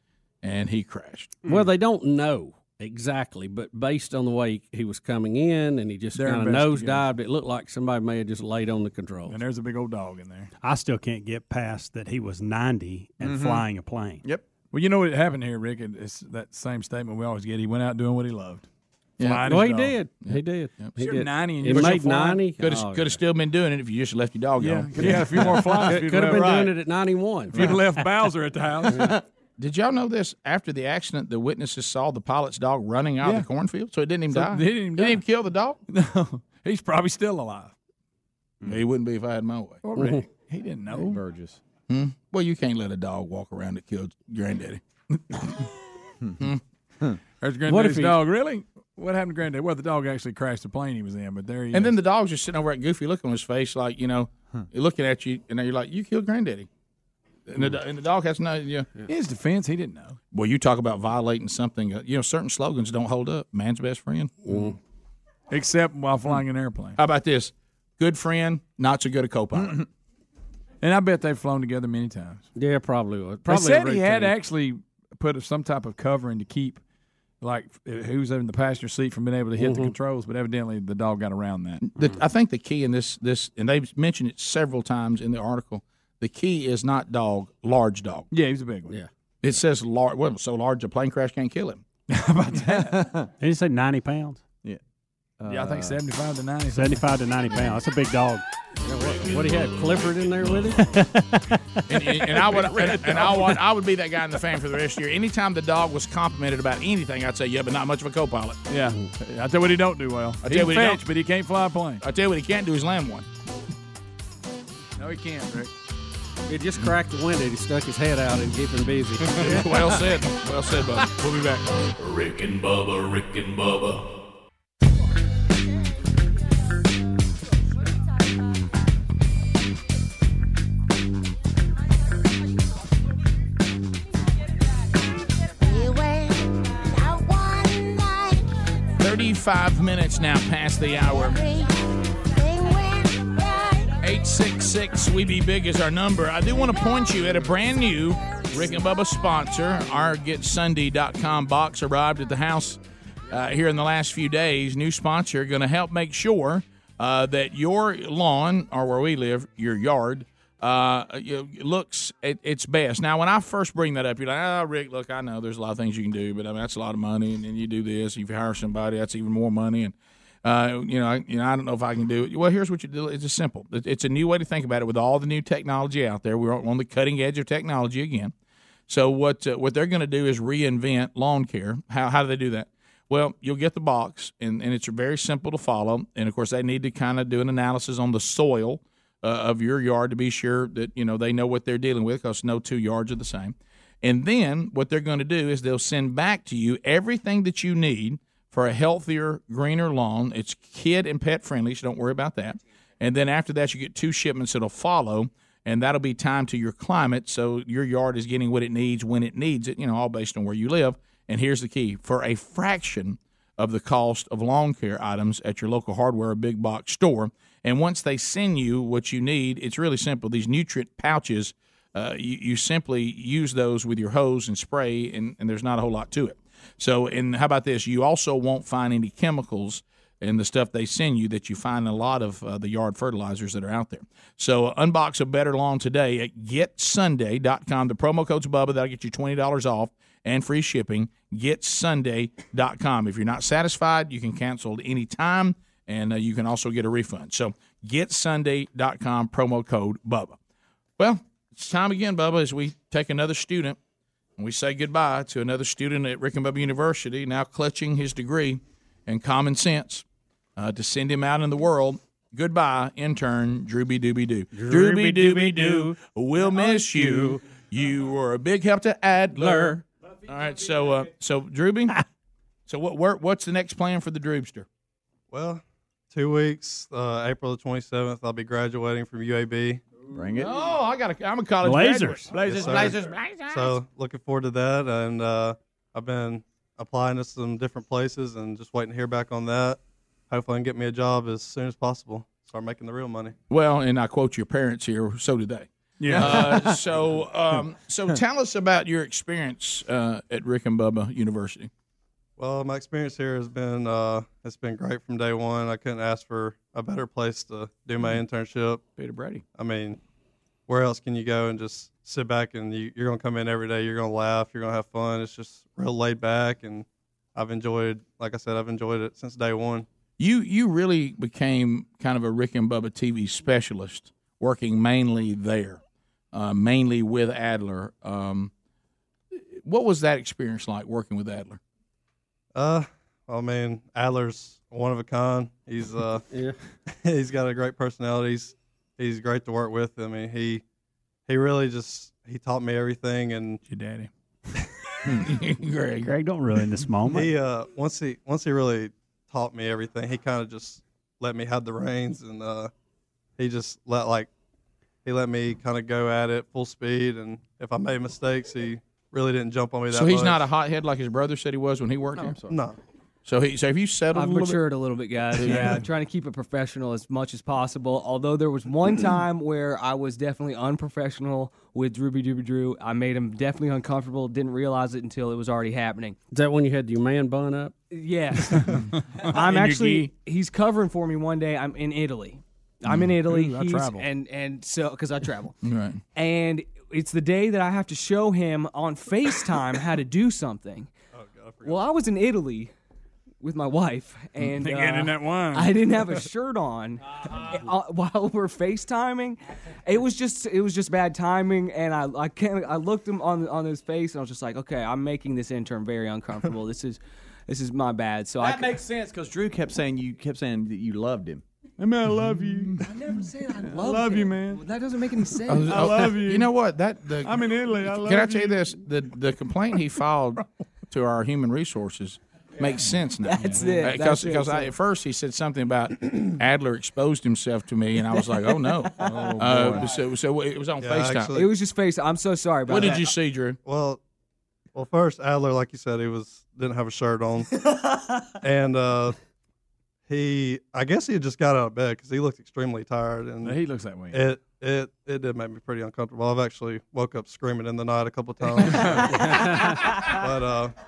and he crashed. Hmm. Well, they don't know exactly, but based on the way he was coming in and he just They're kind of investigating. nosedived, it looked like somebody may have just laid on the controls. And there's a big old dog in there. I still can't get past that he was 90 and Mhm. flying a plane. Yep. Well, you know what happened here, Rick? It- It's that same statement we always get. He went out doing what he loved. Flying his Well, he dog. did. He did. He Sure, did. 90 and It you're still made flying? 90. Could have Oh, could have still been doing it if you just left your dog. Yeah, on. could have had a few more flies if Could you'd have went been right. doing it at 91. If you'd left Bowser at the house. Did y'all know this? After the accident, the witnesses saw the pilot's dog running out Yeah. of the cornfield, so it didn't even So die. they didn't even die. kill the dog. Mm-hmm. No, he's probably still alive. He wouldn't be if I had my way. Well, Rick, Mm-hmm. he didn't know. Burgess. Hmm? Well, you can't let a dog walk around that killed granddaddy. Hmm? There's What if granddaddy's he- dog. Really? What happened to granddad? Well, the dog actually crashed the plane he was in, but there he And is. then the dog's just sitting over that goofy look on his face, like you know, looking at you, and then you're like, "You killed granddaddy." In Hmm. the, in the doghouse, no, yeah. In his defense, he didn't know. Well, you talk about violating something. uh, You know, certain slogans don't hold up. Man's best friend. Except while flying an airplane. How about this? Good friend, not so good a co-pilot. And I bet they've flown together many times. Yeah, probably was. They Probably said a he had routine. actually put some type of covering to keep, like, who's in the passenger seat from being able to hit the Mhm. controls, but evidently the dog got around that. The- I think the key in this this and they've mentioned it several times in the article. The key is not dog, large dog. Yeah, he was a big one. Yeah. It says large. Well, so large a plane crash can't kill him. Did he say 90 pounds? Yeah. yeah, I Uh, think 75 to 90. 75 to 90 pounds. That's a big dog. What do you have, Clifford in there with him? and, and I would and, and I would I would be that guy in the fan for the rest of the year. Anytime the dog was complimented about anything, I'd say, yeah, but not much of a co-pilot. Yeah. I tell you what he don't do well. I tell He you can what he fetch, don't- but he can't fly a plane. I tell you what he can't do is land one. No, he can't, Rick. He just cracked the window. He stuck his head out and keep him busy. well said. Well said, bud. We'll be back. Rick and Bubba, Rick and Bubba. Thirty-five minutes now past the hour. 866 We Be Big is our number. I do want to point you at a brand new Rick and Bubba sponsor. Our GetSunday.com box arrived at the house uh, here in the last few days. New sponsor going to help make sure uh, that your lawn, or where we live, your yard, uh, you know, looks at its best. Now, when I first bring that up, you're like, oh, Rick, look, I know there's a lot of things you can do, but I mean, that's a lot of money. And then you do this, you hire somebody, that's even more money. And uh, you know, I, you know, I don't know if I can do it. Well, here's what you do. It's just simple. It- It's a new way to think about it with all the new technology out there. We're on the cutting edge of technology again. So what uh, what they're going to do is reinvent lawn care. How how do they do that? Well, you'll get the box, and, and it's very simple to follow. And of course, they need to kind of do an analysis on the soil uh, of your yard to be sure that you know they know what they're dealing with because no two yards are the same. And then what they're going to do is they'll send back to you everything that you need for a healthier, greener lawn. It's kid and pet friendly, so don't worry about that. And then after that, you get two shipments that'll follow, and that'll be timed to your climate. So your yard is getting what it needs when it needs it, you know, all based on where you live. And here's the key for a fraction of the cost of lawn care items at your local hardware or big box store. And once they send you what you need, it's really simple. These nutrient pouches, uh, you, you simply use those with your hose and spray, and, and there's not a whole lot to it. So, and how about this? You also won't find any chemicals in the stuff they send you that you find in a lot of uh, the yard fertilizers that are out there. So, uh, unbox a better lawn today at getsunday.com. The promo code's Bubba, that'll get you $20 off and free shipping. Getsunday.com. If you're not satisfied, you can cancel at any time and uh, you can also get a refund. So, getsunday.com, promo code Bubba. Well, it's time again, Bubba, as we take another student and we say goodbye to another student at Rick and Bubba University, now clutching his degree and common sense uh, to send him out in the world. Goodbye, intern Drooby Dooby Doo. Drooby Dooby Doo, we'll miss you. You were a big help to Adler. All right, so uh, so Drooby, so what where, what's the next plan for the Droobster? Well, two weeks, uh, April the 27th, I'll be graduating from UAB. Bring Oh, I got a, I'm a college Blazers. graduate. Blazers, sir. Blazers, Blazers. So looking forward to that, and uh, I've been applying to some different places and just waiting to hear back on that. Hopefully, I can get me a job as soon as possible. Start making the real money. Well, and I quote your parents here. So did they. Yeah. Uh, so um, so tell us about your experience uh, at Rick and Bubba University. Well, my experience here has been uh, it's been great from day one. I couldn't ask for a better place to do my internship. Mm-hmm. Peter Brady. I mean, where else can you go and just sit back and you, you're gonna come in every day. You're gonna laugh. You're gonna have fun. It's just real laid back, and I've enjoyed. Like I said, I've enjoyed it since day one. You you really became kind of a Rick and Bubba TV specialist, working mainly there, uh, mainly with Adler. Um, what was that experience like working with Adler? Uh, I mean, Adler's one of a kind. He's uh, he's got a great personality. He's, he's great to work with. I mean, he he really just he taught me everything. And your daddy, Greg. Greg, don't ruin this moment. He uh, once he once he really taught me everything. He kind of just let me have the reins, and uh, he just let like he let me kind of go at it full speed, and if I made mistakes, he really didn't jump on me that So he's much. not a hothead like his brother said he was when he worked here. No. So he so have you settled? I've a little matured bit? a little bit, guys. Yeah. Yeah, trying to keep it professional as much as possible. Although there was one time where I was definitely unprofessional with Drooby Dooby Drew. I made him definitely uncomfortable. Didn't realize it until it was already happening. Is that when you had your man bun up? Yeah. In I'm your actually gi. he's covering for me one day. I'm in Italy. I'm in Mm. Italy. Ooh, I he's, travel. and and so because I travel. Right. And it's the day that I have to show him on FaceTime how to do something. well, I was in Italy with my wife, and They uh, get in that wine. I didn't have a shirt on uh, while we're FaceTiming. It was just it was just bad timing, and I I can't, I looked him on on his face, and I was just like, okay, I'm making this intern very uncomfortable. this is this is my bad. So I That makes sense because Drew kept saying you kept saying that you loved him. I mean, I love you. I never said I love love you, him. man. That doesn't make any sense. Oh, You know what? That the, I'm in Italy. I Can I love tell you you. this? The the complaint he filed to our human resources makes sense now. That's it. Uh, That's Because it. because I- at first he said something about Adler exposed himself to me, and I was like, oh no. uh, so so it was on FaceTime. it was just FaceTime. I'm so sorry about What did that. you see, Drew? Well, well, first Adler, like you said, he was didn't have a shirt on, and uh, he, I guess he had just got out of bed because he looked extremely tired, and He looks that way. It it it did make me pretty uncomfortable. I've actually woke up screaming in the night a couple times, but uh,